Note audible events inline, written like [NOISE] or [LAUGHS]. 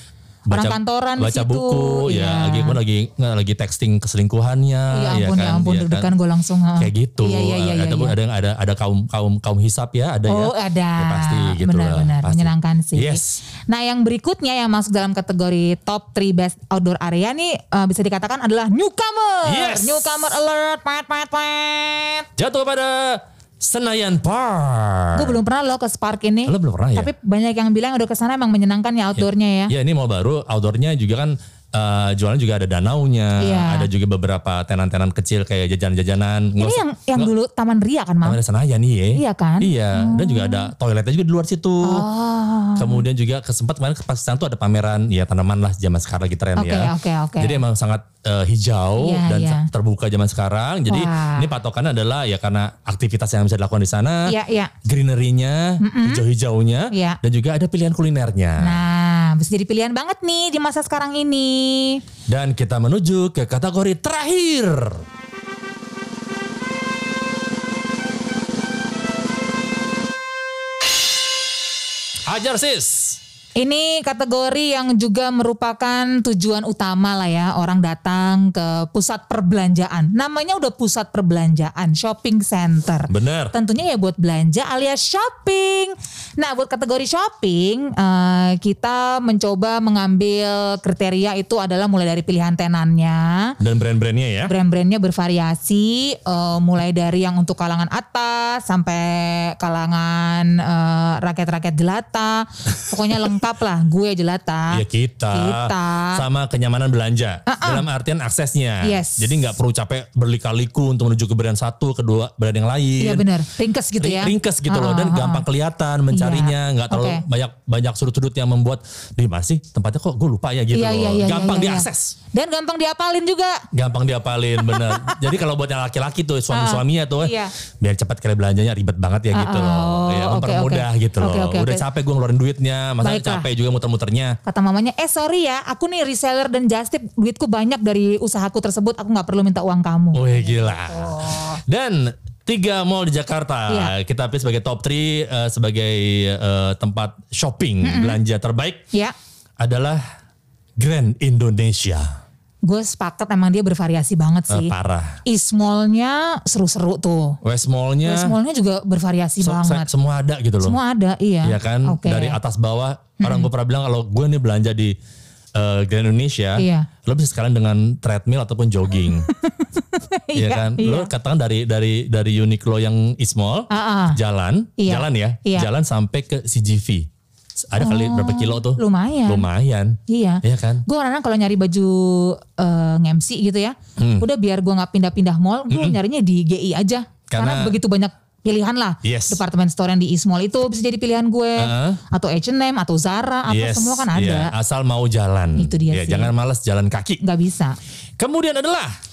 Orang kantoran di baca situ, buku ya iya. lagi pun lagi nggak, lagi texting keselingkuhannya Ya ampun, ya ampun iya deg-degan gue langsung. ha. kayak gitu. Iya, iya, iya. ada iya, iya. ada yang ada ada kaum kaum kaum hisap ya ada ya. Oh ada, Ya, pasti gitu lah, benar-benar pasti. menyenangkan sih. Yes. Nah yang berikutnya yang masuk dalam kategori top 3 best outdoor area nih eh, bisa dikatakan adalah newcomer. Yes. Newcomer alert, pat pat pat. Jatuh kepada Senayan Park. Gue belum pernah loh ke Spark ini. Lo belum pernah ya? Tapi banyak yang bilang udah kesana emang menyenangkan ya outdoornya ya. Ya ini mau baru outdoornya juga kan eh, jualan juga ada danaunya, Iya. ada juga beberapa tenan-tenan kecil kayak jajanan-jajanan. Ini yang yang dulu Taman Ria kan Mam? ada Senayan iya. Iya kan? Oh. Iya, dan juga ada toiletnya juga di luar situ. Kemudian juga kesempat kemarin ke Pakistan tuh ada pameran ya tanaman lah zaman sekarang lagi tren Oke, ya. oke, oke. Jadi emang sangat eh, hijau Iya, dan iya. terbuka zaman sekarang. Jadi Wah. ini patokannya adalah ya karena aktivitas yang bisa dilakukan di sana, Iya, iya. greenery-nya, hijau-hijaunya Iya. dan juga ada pilihan kulinernya. Nah, bisa jadi pilihan banget nih di masa sekarang ini. Dan kita menuju ke kategori terakhir. Ajar sis. Ini kategori yang juga merupakan tujuan utama lah ya orang datang ke pusat perbelanjaan. Namanya udah pusat perbelanjaan, shopping center. Bener. Tentunya ya buat belanja alias shopping. Nah, buat kategori shopping, eh, kita mencoba mengambil kriteria itu adalah mulai dari pilihan tenannya, Dan brand-brandnya ya. brand-brandnya bervariasi eh, mulai dari yang untuk kalangan atas sampai kalangan eh, rakyat-rakyat jelata pokoknya lengkap lengkap lah gue jelata. Iya kita. Kita. Sama kenyamanan belanja. Uh-uh. Dalam artian aksesnya. Yes. Jadi nggak perlu capek berlika-liku untuk menuju ke brand satu, kedua brand yang lain. Iya benar. Ringkes gitu Ri- ya. Ringkes gitu loh dan Ah, ah, ah. gampang kelihatan mencarinya, Iya. nggak terlalu Oke. banyak banyak sudut-sudut yang membuat di masih tempatnya kok gue lupa ya gitu Iya, loh. iya, iya, gampang iya, iya. diakses. Dan gampang diapalin juga. Gampang diapalin [LAUGHS] bener. Jadi kalau buat yang laki-laki tuh suami-suaminya tuh eh, Iya. biar cepat kali belanjanya ribet banget ya gitu Ah, loh. oh, Ya oke, mempermudah oke. gitu loh. Oke, oke, Udah oke. capek gue ngeluarin duitnya, masa Baiklah. capek juga muter-muternya. Kata mamanya, eh sorry ya, aku nih reseller dan justip duitku banyak dari usahaku tersebut, aku nggak perlu minta uang kamu. Wih gila. Dan tiga mall di Jakarta Iya. kita pilih sebagai top 3 sebagai eh, tempat shopping belanja terbaik Ya, adalah Grand Indonesia. gue sepakat emang dia bervariasi banget Eh, sih. parah. East Mall-nya seru-seru tuh. West Mall-nya West Mall-nya juga bervariasi se- se- banget. semua ada gitu loh. Semua ada, iya. Iya kan? Oke. Dari atas bawah. Orang gue pernah bilang kalau gue nih belanja di eh, Grand Indonesia, Iya. lo bisa sekalian dengan treadmill ataupun [LAUGHS] jogging. Iya kan? Iya. Lo katakan dari dari dari Uniqlo yang Ismall Ah, ah. jalan, Iya. jalan ya, Iya. Oh, jalan sampai ke CGV. Ada kali berapa kilo tuh? lumayan. Lumayan. Iya. Iya kan? Gue kadang kalau nyari baju eh, ngemsi gitu ya, Hmm. udah biar gue nggak pindah-pindah mall, gue nyarinya di GI aja. Karena, Karena- begitu banyak pilihan lah. Yes. Departemen store yang di East Mall itu bisa jadi pilihan gue. Heeh. Atau H&M, atau Zara, apa Yes, semua kan ada. iya. Asal mau jalan. Itu dia Iya, sih. Jangan malas jalan kaki. Nggak bisa. Kemudian adalah,